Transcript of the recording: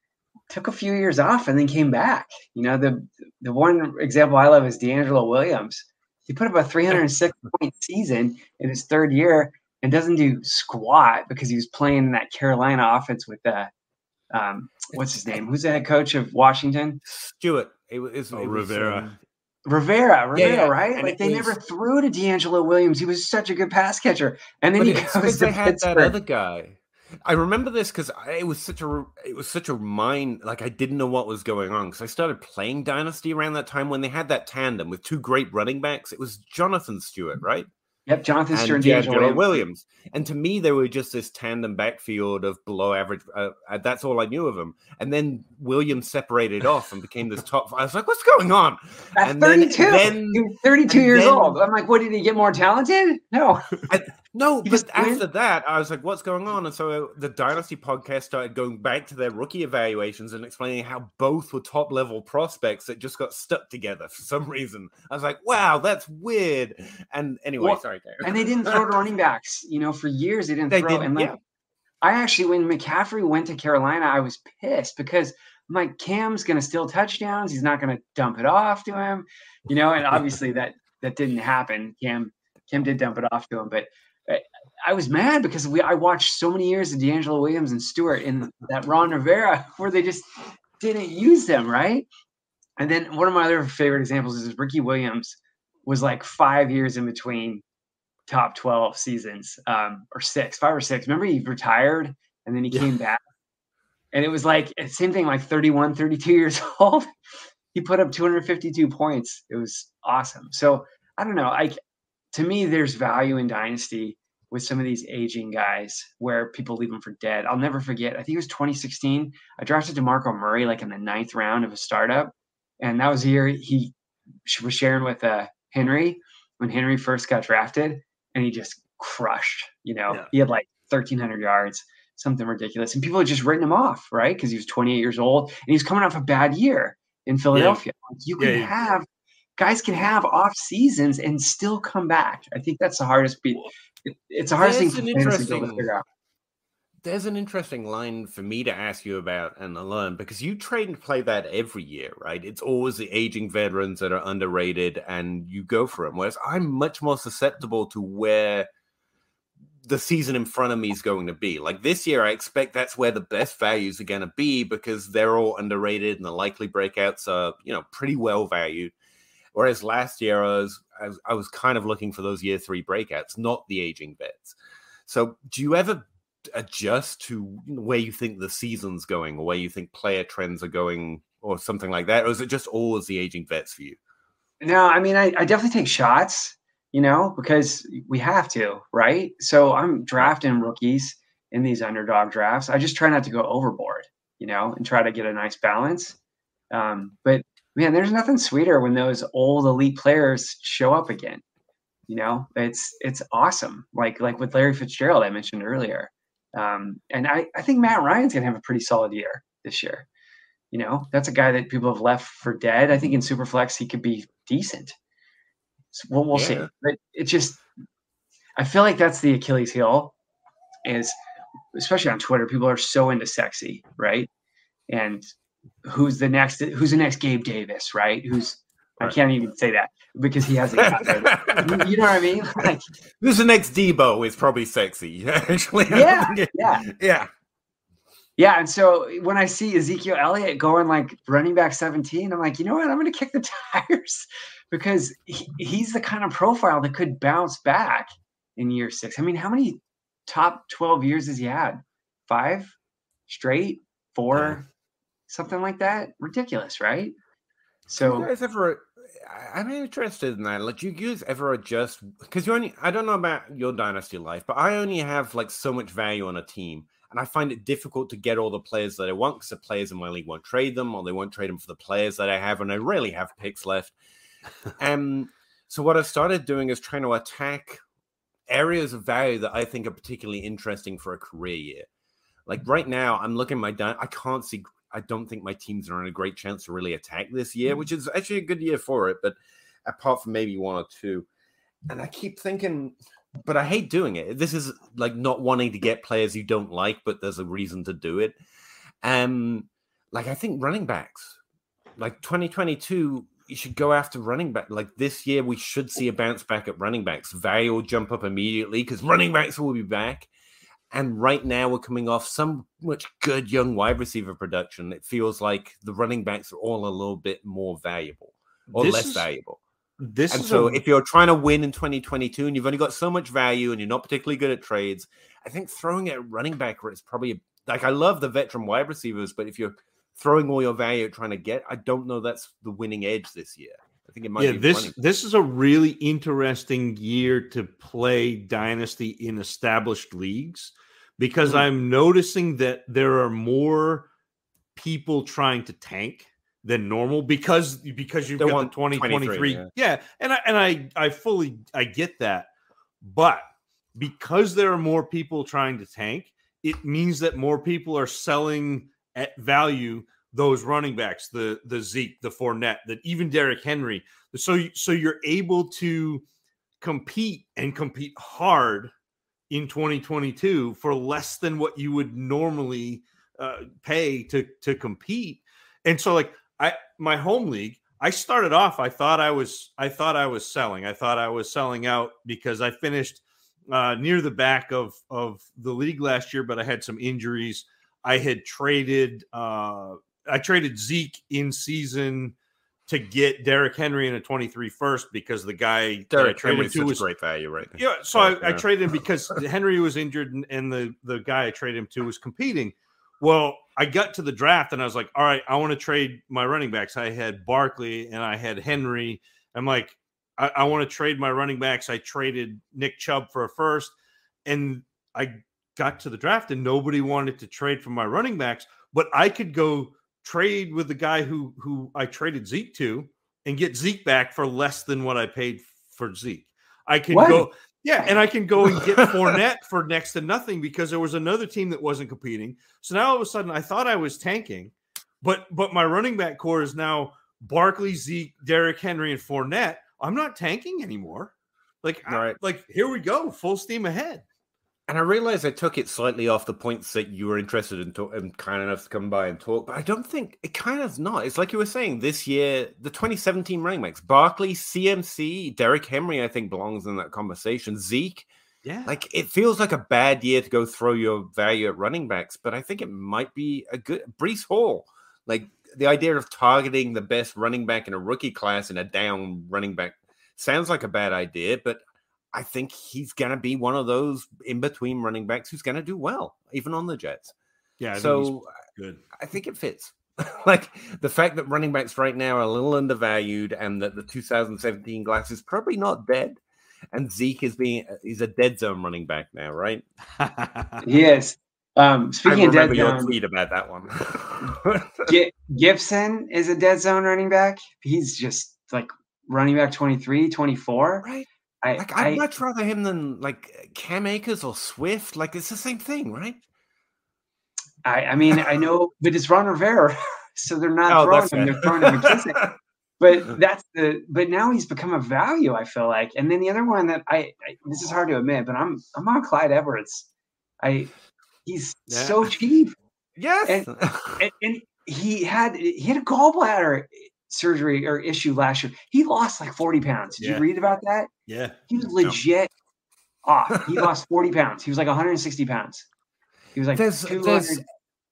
took a few years off and then came back. You know, the the one example I love is DeAngelo Williams. He put up a 306 point season in his third year and doesn't do squat because he was playing in that Carolina offense with the um, what's his name? Who's the head coach of Washington? Stewart. It was, oh, it was Rivera. Um, Rivera, Rivera, yeah, yeah. right? And like they was, never threw to DeAngelo Williams. He was such a good pass catcher, and then he goes to they had that other guy. I remember this because it was such a it was such a mind like I didn't know what was going on because I started playing Dynasty around that time when they had that tandem with two great running backs. It was Jonathan Stewart, right? Yep, Jonathan Stewart and Williams. Williams. And to me, they were just this tandem backfield of below average. Uh, uh, that's all I knew of them. And then Williams separated off and became this top. I was like, "What's going on?" At and 32, then, then 32 years then, old. I'm like, "What did he get more talented?" No, no. but after that, I was like, "What's going on?" And so uh, the Dynasty podcast started going back to their rookie evaluations and explaining how both were top level prospects that just got stuck together for some reason. I was like, "Wow, that's weird." And anyway, well, sorry and they didn't throw to running backs. You know, for years they didn't they throw. Didn't, and like, yeah. I actually, when McCaffrey went to Carolina, I was pissed because I'm like, Cam's going to steal touchdowns. He's not going to dump it off to him, you know. And obviously that that didn't happen. Cam Cam did dump it off to him, but I was mad because we I watched so many years of DeAngelo Williams and Stewart in that Ron Rivera where they just didn't use them right. And then one of my other favorite examples is Ricky Williams was like five years in between top 12 seasons um, or six, five or six. Remember he retired and then he yeah. came back and it was like same thing, like 31, 32 years old. he put up 252 points. It was awesome. So I don't know. I, to me, there's value in dynasty with some of these aging guys where people leave them for dead. I'll never forget. I think it was 2016. I drafted DeMarco Murray like in the ninth round of a startup. And that was the year he was sharing with uh, Henry when Henry first got drafted, and he just crushed. You know, Yeah. he had like 1,300 yards, something ridiculous, and people had just written him off, right? Because he was 28 years old and he was coming off a bad year in Philadelphia. Like, you can Yeah, yeah. have guys can have off seasons and still come back. I think that's the hardest. Be- it- it's a hard thing There's for an people to interesting- figure out. There's an interesting line for me to ask you about and learn because you trade and play that every year, right? It's always the aging veterans that are underrated and you go for them. Whereas I'm much more susceptible to where the season in front of me is going to be. Like this year, I expect that's where the best values are going to be because they're all underrated and the likely breakouts are, you know, pretty well valued. Whereas last year, I was, I was kind of looking for those year three breakouts, not the aging vets. So, do you ever adjust to where you think the season's going, or where you think player trends are going, or something like that, or is it just always the aging vets for you? No, I mean, I, I definitely take shots, you know, because we have to, right? So I'm drafting rookies in these underdog drafts. I just try not to go overboard, you know, and try to get a nice balance. Um, but man, there's nothing sweeter when those old elite players show up again. You know, it's it's awesome. Like like with Larry Fitzgerald, I mentioned earlier. Um, and I, I think Matt Ryan's gonna have a pretty solid year this year. You know, that's a guy that people have left for dead. I think in Superflex he could be decent. So we'll we'll see. Yeah. But it just I feel like that's the Achilles heel is especially on Twitter, people are so into sexy, right? And who's the next who's the next Gabe Davis, right? Who's I can't even say that because he hasn't. You- you know what I mean? Like Who's the next Debo is probably sexy. Actually, Yeah, yeah. yeah. Yeah, and so when I see Ezekiel Elliott going like running back 17, I'm like, you know what? I'm going to kick the tires because he, he's the kind of profile that could bounce back in year six. I mean, how many top 12 years has he had? Five straight, four, something like that? Ridiculous, right? you So guys ever? I- I'm interested in that. Like, do you guys ever adjust? Because you only, I don't know about your dynasty life, but I only have like so much value on a team, and I find it difficult to get all the players that I want because the players in my league won't trade them, or they won't trade them for the players that I have, and I rarely have picks left. um, so what I started doing is trying to attack areas of value that I think are particularly interesting for a career year. Like right now, I'm looking at my dy- I can't see. I don't think my teams are in a great chance to really attack this year, which is actually a good year for it. But apart from maybe one or two, and I keep thinking, but I hate doing it. This is like not wanting to get players you don't like, but there's a reason to do it. Um, like I think running backs, like 2022, you should go after running back. Like this year, we should see a bounce back at running backs. Value will jump up immediately because running backs will be back. And right now, we're coming off some much good young wide receiver production. It feels like the running backs are all a little bit more valuable or This less is- valuable. This And so, a- if you're trying to win in 2022 and you've only got so much value and you're not particularly good at trades, I think throwing it at running back is probably like I love the veteran wide receivers, but if you're throwing all your value at trying to get, I don't know that's the winning edge this year. Think it might yeah, be this running. this is a really interesting year to play dynasty in established leagues because Mhm. I'm noticing that there are more people trying to tank than normal because because you've They got the 2023 23, yeah. yeah and I and I I fully I get that but because there are more people trying to tank it means that more people are selling at value those running backs, the the Zeke, the Fournette, that even Derrick Henry. So so you're able to compete and compete hard in 2022 for less than what you would normally uh, pay to to compete. And so like I my home league, I started off I thought I was I thought I was selling. I thought I was selling out because I finished uh, near the back of of the league last year, but I had some injuries. I had traded uh, I traded Zeke in season to get Derrick Henry in a 23 first because the guy that I traded to was great value right now. yeah. So I, I traded him because Henry was injured and, and the the guy I traded him to was competing. Well, I got to the draft and I was like, all right, I want to trade my running backs. I had Barkley and I had Henry. I'm like, I, I want to trade my running backs. I traded Nick Chubb for a first, and I got to the draft and nobody wanted to trade for my running backs, but I could go trade with the guy who who I traded Zeke to and get Zeke back for less than what I paid for Zeke. I can What? go. Yeah, and I can go and get Fournette for next to nothing because there was another team that wasn't competing. So now all of a sudden, I thought I was tanking, but but my running back core is now Barkley, Zeke, Derrick Henry, and Fournette. I'm not tanking anymore. Like, I- like here we go, full steam ahead. And I realize I took it slightly off the points that you were interested in talk- and kind enough to come by and talk, but I don't think it kind of not. It's like you were saying this year, the 2017 running backs, Barkley, CMC, Derrick Henry, I think belongs in that conversation. Zeke, Yeah, like it feels like a bad year to go throw your value at running backs, but I think it might be a good Breece Hall. Like the idea of targeting the best running back in a rookie class in a down running back sounds like a bad idea, but I think he's going to be one of those in between running backs who's going to do well, even on the Jets. yeah. I so good. I think it fits. like the fact that running backs right now are a little undervalued and that the 2017 glass is probably not dead. And Zeke is being he's a dead zone running back now, right? yes. is. Um, I speaking of dead your zone, tweet about that one. Gi- Gibson is a dead zone running back. He's just like running back 23, 24. right? I, Like I'd I, much rather him than like Cam Akers or Swift. Like it's the same thing, right? I, I mean, I know, but it's Ron Rivera, so they're not Oh, throwing him. They're throwing him McKissic. But that's the. But now he's become a value. I feel like, and then the other one that I, I this is hard to admit, but I'm I'm on Clyde Edwards. I he's Yeah. so cheap, Yes. and, and he had he had a gallbladder surgery or issue last year. He lost like 40 pounds. Did Yeah. you read about that? Yeah, He was legit off. He lost 40 pounds. He was like 160 pounds. He was like there's, 200. there's